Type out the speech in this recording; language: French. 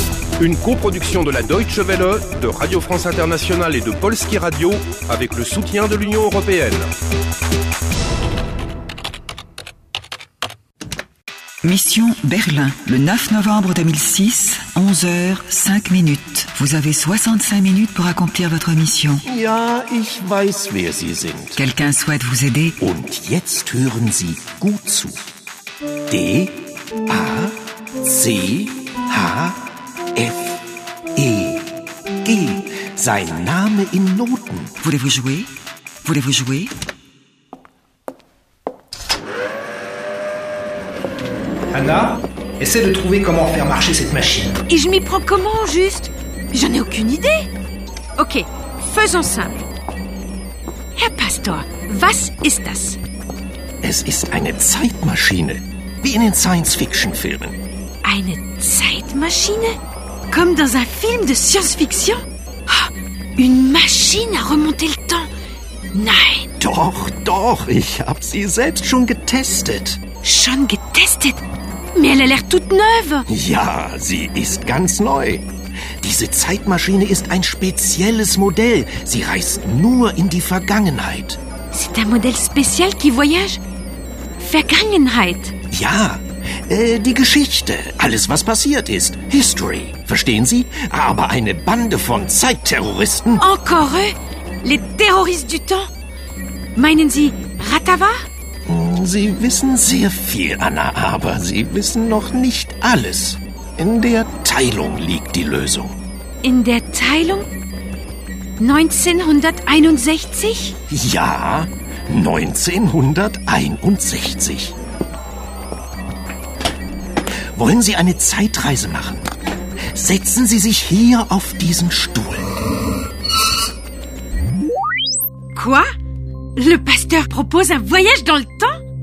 Une coproduction de la Deutsche Welle, de Radio France Internationale et de Polski Radio avec le soutien de l'Union européenne. Mission Berlin, le 9 novembre 2006, 11h05 minutes. Vous avez 65 minutes pour accomplir votre mission. Ja, ich weiß, wer Sie sind. Quelqu'un souhaite vous aider Und jetzt hören Sie gut zu. D, A, C, H, F, E, G. Sein Name in Noten. Voulez-vous jouer Voulez-vous jouer Anna, essaie de trouver comment faire marcher cette machine. Et je m'y prends comment, au juste J'en ai aucune idée. Ok, faisons simple. Herr Pastor, was ist das? Es ist eine Zeitmaschine. Wie in den Science-Fiction-Filmen. Eine Zeitmaschine Comme dans un film de science-fiction Ah, Une machine à remonter le temps Nein, Doch, doch, ich hab sie selbst schon getestet. schon getestet Mais elle a l'air toute neuve Ja, sie ist ganz neu. Diese Zeitmaschine ist ein spezielles Modell. Sie reist nur in die Vergangenheit. C'est un modèle spécial qui voyage Vergangenheit Ja, äh, die Geschichte, alles was passiert ist, History, verstehen Sie? Aber eine Bande von Zeitterroristen, Encore eux Les terroristes du temps Meinen Sie Ratava Hm, Sie wissen sehr viel, Anna, aber Sie wissen noch nicht alles. In der Teilung liegt die Lösung. In der Teilung 1961 Ja, 1961. Wollen Sie eine Zeitreise machen? Setzen Sie sich hier auf diesen Stuhl. Quoi Le pasteur propose un voyage dans le temps